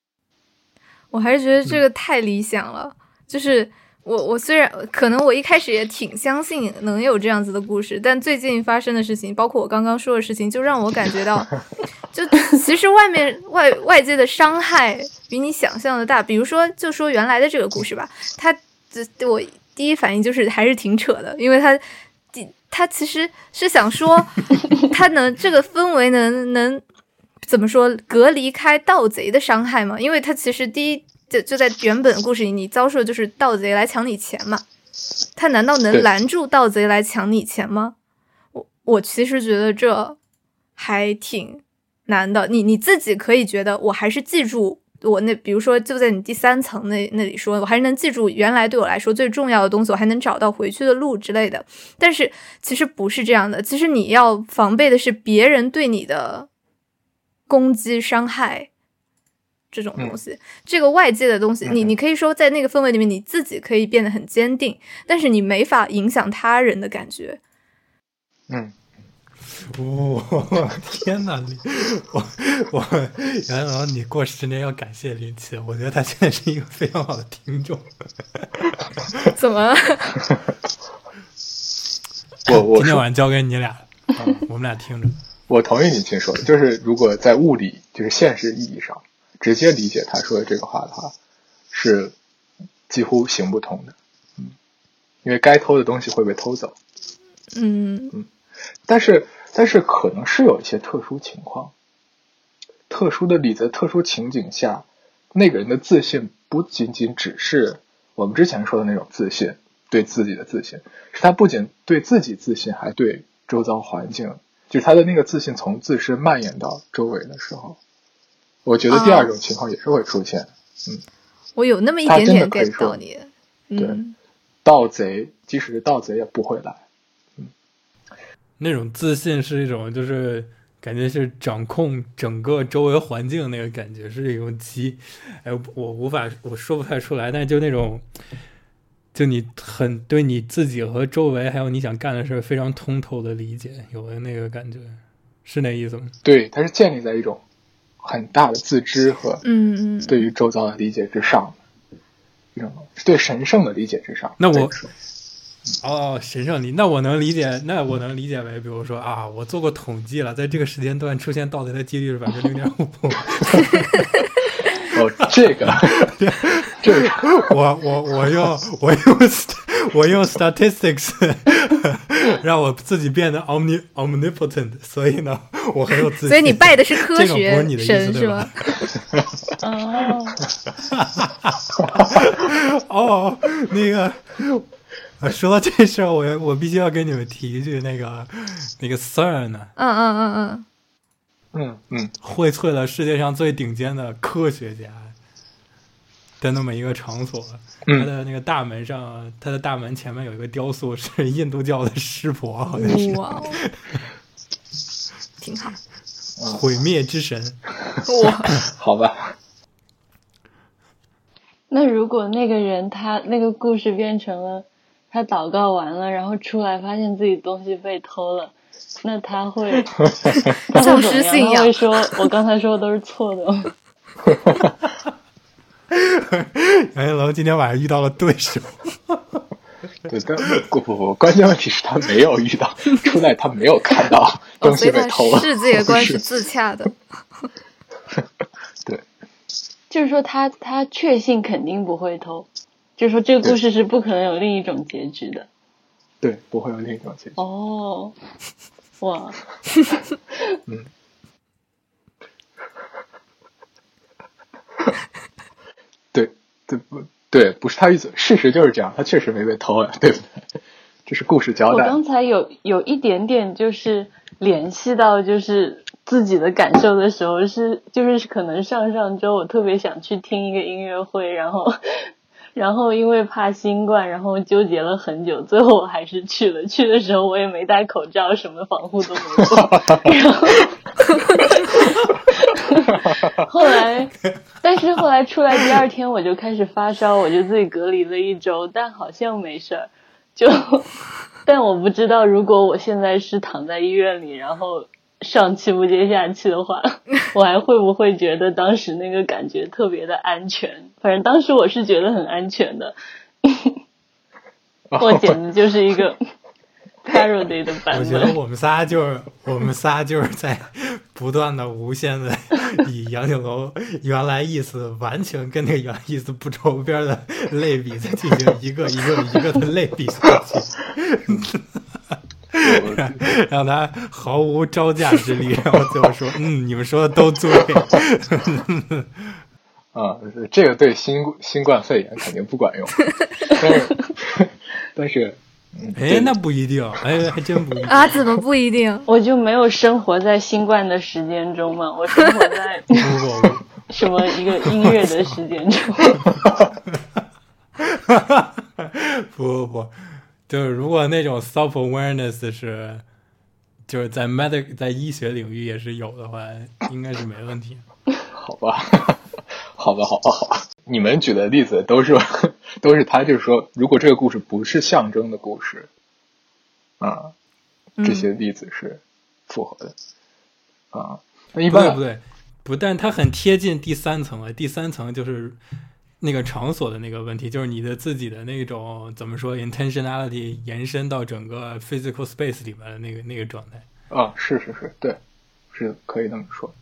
我还是觉得这个太理想了。就是我，我虽然可能我一开始也挺相信能有这样子的故事，但最近发生的事情，包括我刚刚说的事情，就让我感觉到，就其实外面外外界的伤害比你想象的大。比如说，就说原来的这个故事吧，它这我第一反应就是还是挺扯的，因为它第他其实是想说，他能这个氛围能能怎么说隔离开盗贼的伤害吗？因为他其实第一就就在原本的故事里，你遭受的就是盗贼来抢你钱嘛，他难道能拦住盗贼来抢你钱吗？我我其实觉得这还挺难的。你你自己可以觉得我还是记住我那，比如说就在你第三层那那里说，我还是能记住原来对我来说最重要的东西，我还能找到回去的路之类的。但是其实不是这样的，其实你要防备的是别人对你的攻击、伤害这种东西。这个外界的东西，你嗯你可以说在那个氛围里面，你自己可以变得很坚定，但是你没法影响他人的感觉。嗯，哦，天哪！你我我原来你过十年要感谢林奇，我觉得他现在是一个非常好的听众。怎么了？我我今天晚上交给你俩我们俩听着。我同意你亲说的，就是如果在物理就是现实意义上直接理解他说的这个话的话，是几乎行不通的。嗯，因为该偷的东西会被偷走，嗯嗯但是但是可能是有一些特殊情况，特殊的例子、特殊情景下，那个人的自信不仅仅只是我们之前说的那种自信，对自己的自信，是他不仅对自己自信，还对周遭环境，就是他的那个自信从自身蔓延到周围的时候，我觉得第二种情况也是会出现。嗯我有那么一他点点 get 到你。对，盗贼，即使是盗贼也不会来。嗯那种自信是一种，就是感觉是掌控整个周围环境那个感觉，是一种极，哎，我无法我说不太出来，但就那种，就你很对你自己和周围还有你想干的事非常通透的理解，有的那个感觉，是那意思吗？对，它是建立在一种很大的自知和嗯嗯，对于周遭的理解之上的一种是对神圣的理解之上。那我哦，神圣理，那我能理解，那我能理解为，比如说啊，我做过统计了，在这个时间段出现盗贼的几率是百分之零点五。哦，这个 这我我 我用我用 st- 我用 statistics 让我自己变得 omni omnipotent，所以呢，我很有自信。所以你拜的是科学神是吗？哦，哦，那个，呃说到这事儿，我我必须要跟你们提一句，那个那个 CERN 呢，嗯嗯嗯嗯，嗯嗯。荟萃了世界上最顶尖的科学家的那么一个场所。它嗯，的那个大门上，它的大门前面有一个雕塑，是 印度教的湿婆，好像是哇哦，挺好。毁灭之神。哇，好吧，那如果那个人他那个故事变成了他祷告完了，然后出来发现自己东西被偷了，那他会他丧？失信仰他会说我刚才说的都是错的吗？杨一龙今天晚上遇到了对手，对，但不不不，关键问题是他没有遇到，出来他没有看到哦，东西被偷了。世界观是是 自洽的。对，就是说他他确信肯定不会偷，就是说这个故事是不可能有另一种结局的。对，不会有另一种结局。哦，哇，嗯，不对？不是他意思，事实就是这样，他确实没被偷呀，对不对？这是故事交代。我刚才有有一点点就是联系到就是自己的感受的时候是就是可能上上周我特别想去听一个音乐会，然后然后因为怕新冠，然后纠结了很久，最后我还是去了。去的时候我也没戴口罩，什么防护都没做，然后 后来，但是后来出来第二天我就开始发烧，我就自己隔离了一周，但好像没事儿。就，但我不知道，如果我现在是躺在医院里，然后上气不接下气的话，我还会不会觉得当时那个感觉特别的安全？反正当时我是觉得很安全的，我简直就是一个 parody 的版本我觉得。我们仨就是我们仨就是在不断的无限的 以杨景楼原来意思完全跟那个原来意思不着边的类比，在进行一个一个一个的类比下去，让他毫无招架之力，然后最后说：“嗯，你们说的都对。啊、这个对新新冠肺炎肯定不管用，但 是但是，嗯”哎，那不一定，哎，还真不一定。啊，怎么不一定？我就没有生活在新冠的时间中嘛，我生活在什么一个音乐的时间中。不不不，就是如果那种 self awareness 是就是在 medic 在医学领域也是有的话，应该是没问题。好吧，好吧，好吧，好吧。你们举的例子都是 都是他，就是说，如果这个故事不是象征的故事，啊，这些例子是符合的，啊，那一般不对不对，不但它很贴近第三层了，第三层就是那个场所的那个问题，就是你的自己的那种怎么说 intentionality 延伸到整个 physical space 里面的那个那个状态。啊，是是是，对，是可以这么说。